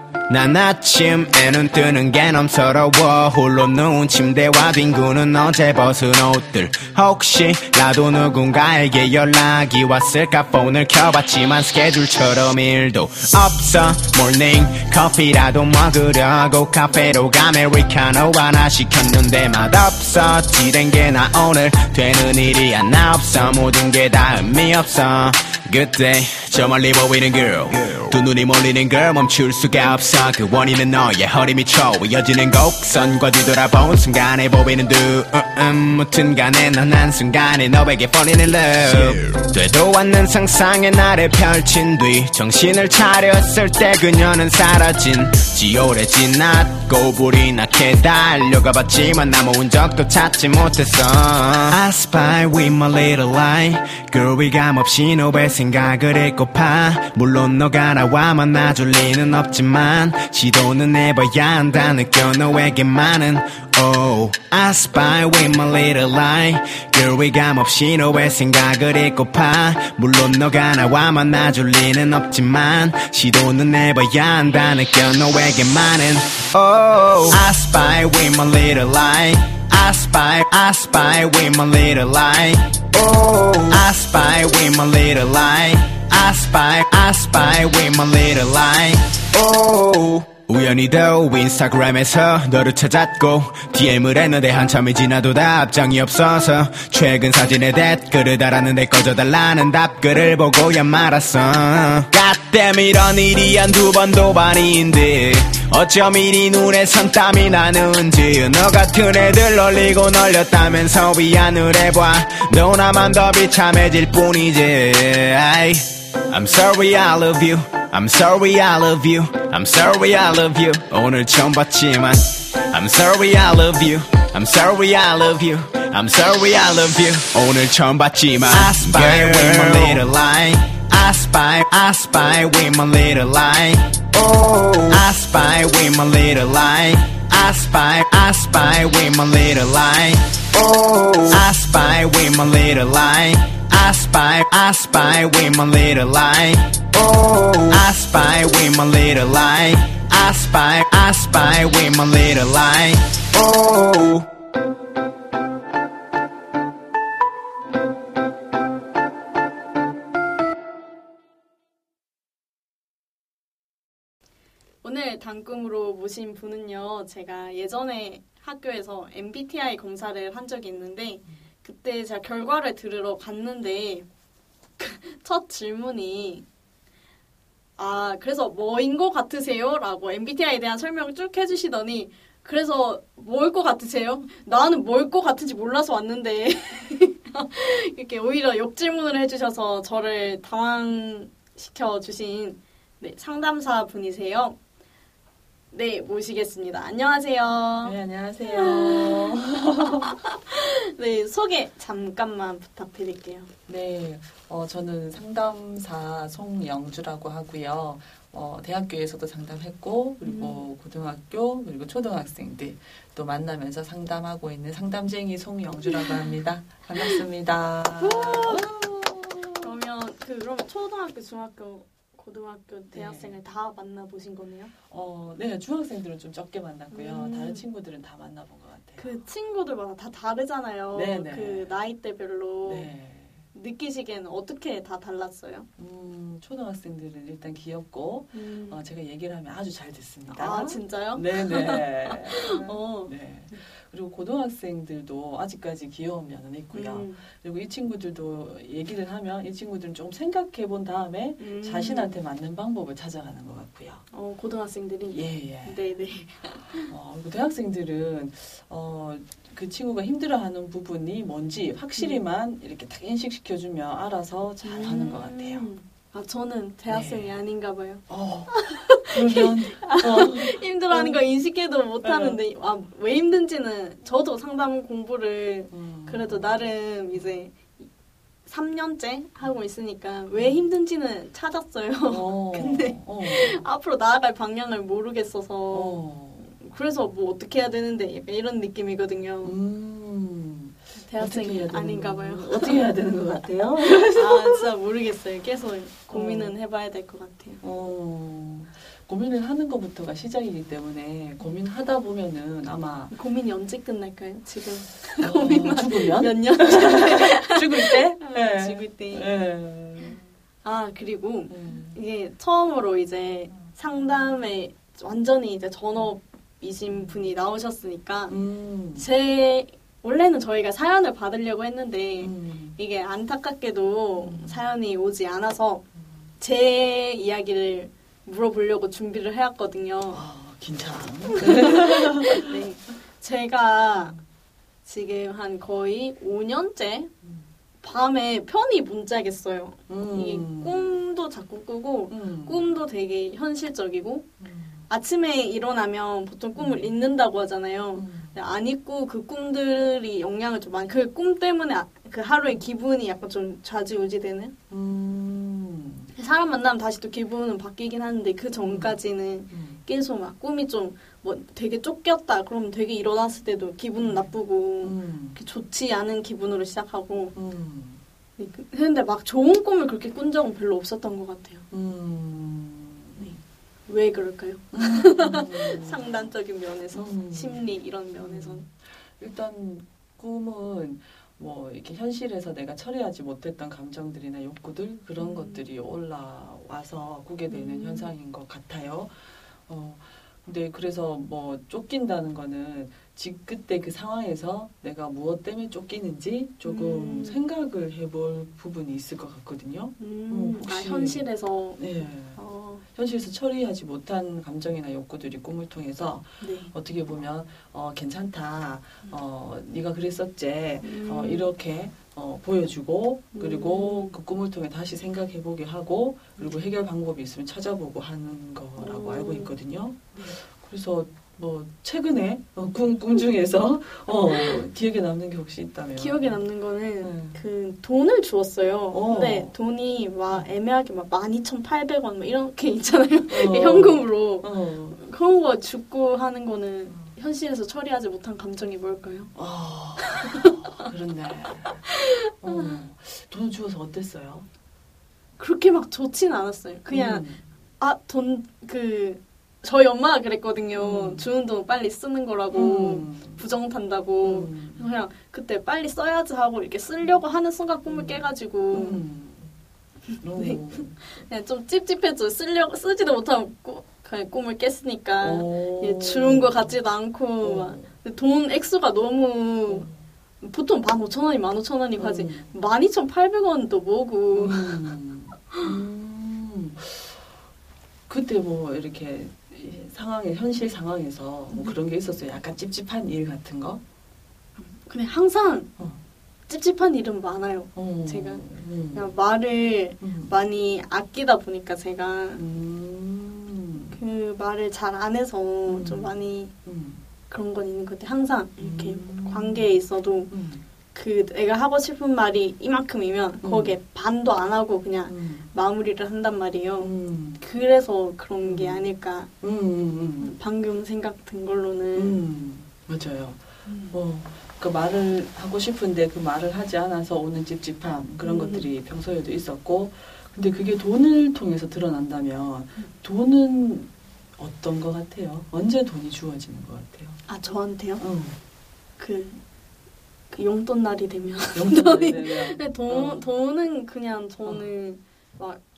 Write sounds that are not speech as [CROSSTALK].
난 아침에 눈 뜨는 게 넘서러워. 홀로 누운 침대와 뒹구는 어제 벗은 옷들. 혹시라도 누군가에게 연락이 왔을까? 폰을 켜봤지만 스케줄처럼 일도 없어. 모닝 커피라도 먹으려고 카페로 아메리카노 하나 시켰는데 맛없어. 지된 게 나 오늘 되는 일이야 나 없어. 모든 게 다 의미 없어. 그때 저 멀리 보이는 girl. 두 눈이 몰리는 걸 멈출 수가 없어. 그 원인은 너의 허리 미쳐 이어지는 곡선과 뒤돌아본 순간에 보이는 두 음, 무튼 간에 넌 한순간에 너에게 in love 되도 않는 상상의 나를 펼친 뒤 정신을 차렸을 때 그녀는 사라진 지 오래 지났고 불이 나게 달려가 봤지만 나 모은 적도 찾지 못했어. I spy with my little eye. Girl 위감 없이 너의 생각을 읽고파. 물론 너가 나와 만나줄 리는 없지만 시도 이유는 해봐야 한다 느껴 너에게만은 Oh, I spy with my little eye Girl 외감없이 너의 생각을 읽고파. 물론 너가 나와 만나줄 리는 없지만 시도는 해봐야 한다 느껴 너에게만은 Oh, I spy with my little eye I spy, I spy with my little eye Oh, I spy with my little eye I spy, I spy with my little eye. Oh. 우연히도 인스타그램에서 너를 찾았고 DM을 했는데 한참이 지나도 답장이 없어서 최근 사진에 댓글을 달았는데 꺼져달라는 답글을 보고야 말았어. 가땜 이런 일이 한 두 번도 아닌데 어쩜 이리 눈에 선땀이 나는지 너 같은 애들 놀리고 널렸다면서 위안을 해봐. 너 나만 더 비참해질 뿐이지. 아이. I'm sorry I love you. I'm sorry I love you. I'm sorry I love you. 오늘 처음 봤지만 I'm sorry I love you. I'm sorry I love you. I'm sorry I love you. 오늘 처음 봤지만 I spy with my little eye. I spy I spy with my little eye. Oh. I spy with my little eye. I spy I spy with my little eye. Oh. I spy with my little eye. I spy, I spy with my little eye. Oh, I spy with my little eye. I spy, I spy with my little eye. Oh. 오늘 단꿈으로 모신 분은요, 제가 예전에 학교에서 MBTI 검사를 한 적이 있는데, 그때 제가 결과를 들으러 갔는데, [LAUGHS] 첫 질문이, 아, 그래서 뭐인 것 같으세요? 라고 MBTI에 대한 설명을 쭉 해주시더니, 그래서 뭘 것 같으세요? 나는 뭘 것 같은지 몰라서 왔는데, [LAUGHS] 이렇게 오히려 역질문을 해주셔서 저를 당황시켜 주신 네, 상담사 분이세요. 네, 모시겠습니다. 안녕하세요. 네, 안녕하세요. [LAUGHS] 네, 소개 잠깐만 부탁드릴게요. 네, 어, 저는 상담사 송영주라고 하고요. 어, 대학교에서도 상담했고, 그리고 고등학교, 그리고 초등학생들 또 만나면서 상담하고 있는 상담쟁이 송영주라고 합니다. 반갑습니다. 그러면 그 그럼 초등학교, 중학교, 고등학교 대학생을 다 만나보신 거네요? 어, 네, 중학생들은 좀 적게 만났고요. 음. 다른 친구들은 다 만나본 것 같아요. 그 친구들마다 다 다르잖아요. 네네. 그 나이대별로 네. 느끼시기에는 어떻게 다 달랐어요? 음, 초등학생들은 일단 귀엽고, 어, 제가 얘기를 하면 아주 잘 듣습니다. 아 진짜요? 네네. [LAUGHS] 어. 네. 그리고 고등학생들도 아직까지 귀여운 면은 있고요. 음, 그리고 이 친구들도 얘기를 하면 이 친구들은 좀 생각해 본 다음에 음. 자신한테 맞는 방법을 찾아가는 것 같고요. 어 고등학생들이 예, 예. 네네 어, 그리고 대학생들은 어, 그 친구가 힘들어하는 부분이 뭔지 확실히만 이렇게 딱 인식시켜주면 알아서 잘 하는 것 같아요. 음. 아 저는 대학생이 네. 아닌가 봐요. 어, 그러면 어, [LAUGHS] 힘들어하는 거 인식해도 못 네. 하는데 아, 왜 힘든지는 저도 상담 공부를 음, 그래도 나름 이제 3년째 하고 있으니까 왜 힘든지는 찾았어요. 어, [LAUGHS] 근데 어, 앞으로 나아갈 방향을 모르겠어서 어, 그래서 뭐 어떻게 해야 되는데 약간 이런 느낌이거든요. 음. 대학생이 아닌가 거- 봐요. 어떻게 해야 되는 것 같아요? [LAUGHS] 아 진짜 모르겠어요. 계속 고민은 해봐야 될 것 같아요. 어, 고민을 하는 것부터가 시작이기 때문에 고민하다 보면은 아마 고민이 언제 끝날까요? 지금 어, [LAUGHS] 고민만 죽으면 몇 년? [LAUGHS] 죽을 때, 네. 죽을 때. 네. 아 그리고 음. 이게 처음으로 이제 상담에 완전히 이제 전업 이신 분이 나오셨으니까 음. 제 원래는 저희가 사연을 받으려고 했는데 음. 이게 안타깝게도 음. 사연이 오지 않아서 제 이야기를 물어보려고 준비를 해왔거든요. 아, 긴장. [LAUGHS] 네. 제가 지금 한 거의 5년째 밤에 편히 못 자겠어요. 이게 음. 꿈도 자꾸 꾸고 음. 꿈도 되게 현실적이고 음. 아침에 일어나면 보통 꿈을 잊는다고 하잖아요. 음. 안 잊고 그 꿈들이 영향을 좀 많이 그 꿈 때문에 아- 그 하루의 기분이 약간 좀 좌지우지되는 음. 사람 만나면 다시 또 기분은 바뀌긴 하는데 그 전까지는 음. 계속 막 꿈이 좀 뭐 되게 쫓겼다 그러면 되게 일어났을 때도 기분 나쁘고 음. 이렇게 좋지 않은 기분으로 시작하고 음. 근데 막 좋은 꿈을 그렇게 꾼 적은 별로 없었던 것 같아요. 음. 왜 그럴까요? 음. [LAUGHS] 상단적인 면에서 음. 심리 이런 면에서는 일단 꿈은 뭐 이렇게 현실에서 내가 처리하지 못했던 감정들이나 욕구들 그런 음. 것들이 올라와서 꾸게 되는 음. 현상인 것 같아요. 어 근데 그래서 뭐 쫓긴다는 거는 지 그때 그 상황에서 내가 무엇 때문에 쫓기는지 조금 음. 생각을 해볼 부분이 있을 것 같거든요. 음, 아 혹시- 현실에서 네. 어, 현실에서 처리하지 못한 감정이나 욕구들이 꿈을 통해서 네. 어떻게 보면 어 괜찮다 어 네가 그랬었지 어 음. 이렇게 어 보여주고 그리고 음. 그 꿈을 통해 다시 생각해 보게 하고 그리고 해결 방법이 있으면 찾아보고 하는 거라고 오. 알고 있거든요. 네. 그래서 뭐 최근에 어, 꿈, 꿈 중에서 어 기억에 남는 게 혹시 있다면 기억에 남는 거는 음. 그 돈을 주었어요. 어. 근데 돈이 막 애매하게 막 12,800원 막 이렇게 있잖아요. 어. [LAUGHS] 현금으로. 어. 그런 거 죽고 하는 거는 현실에서 처리하지 못한 감정이 뭘까요? 아 그렇네. [LAUGHS] 어. 돈 주어서 어땠어요? 그렇게 막 좋지는 않았어요. 그냥 음. 아 돈 그 저희 엄마가 그랬거든요. 음. 주는 돈 빨리 쓰는 거라고 음. 부정 탄다고. 음. 그냥 그때 빨리 써야지 하고 이렇게 쓰려고 하는 순간 꿈을 음. 깨가지고 음. [LAUGHS] 네. 오. 그냥 좀 찝찝해져 쓰려고 쓰지도 못하고 꾸- 그냥 꿈을 깼으니까 오. 예, 주는 거 같지도 않고 돈 액수가 너무 보통 15,000원이 15,000원이 가지 음. 12,800원도 뭐고 음. 음. 그때 뭐 이렇게 이 상황에 현실 상황에서 뭐 그런 게 있었어요. 약간 찝찝한 일 같은 거. 근데 항상 어. 찝찝한 일은 많아요. 어. 제가 음. 말을 음. 많이 아끼다 보니까 제가 음. 그 말을 잘 안 해서 음. 좀 많이 음. 그런 건 있는 것 같아요. 항상 이렇게 음. 관계에 있어도 음. 그 내가 하고 싶은 말이 이만큼이면 음. 거기에 반도 안 하고 그냥 음. 마무리를 한단 말이에요. 음. 그래서 그런 게 음. 아닐까. 방금 생각 든 걸로는 음. 맞아요. 음. 뭐, 그 말을 하고 싶은데 그 말을 하지 않아서 오는 찝찝함 그런 음. 것들이 평소에도 있었고 근데 그게 돈을 통해서 드러난다면 음. 돈은 어떤 것 같아요? 언제 돈이 주어지는 것 같아요? 아 저한테요? 응. 그, 그 용돈 날이 되면 용돈이 [LAUGHS] 근데 돈, 어. 돈은 그냥 저는 막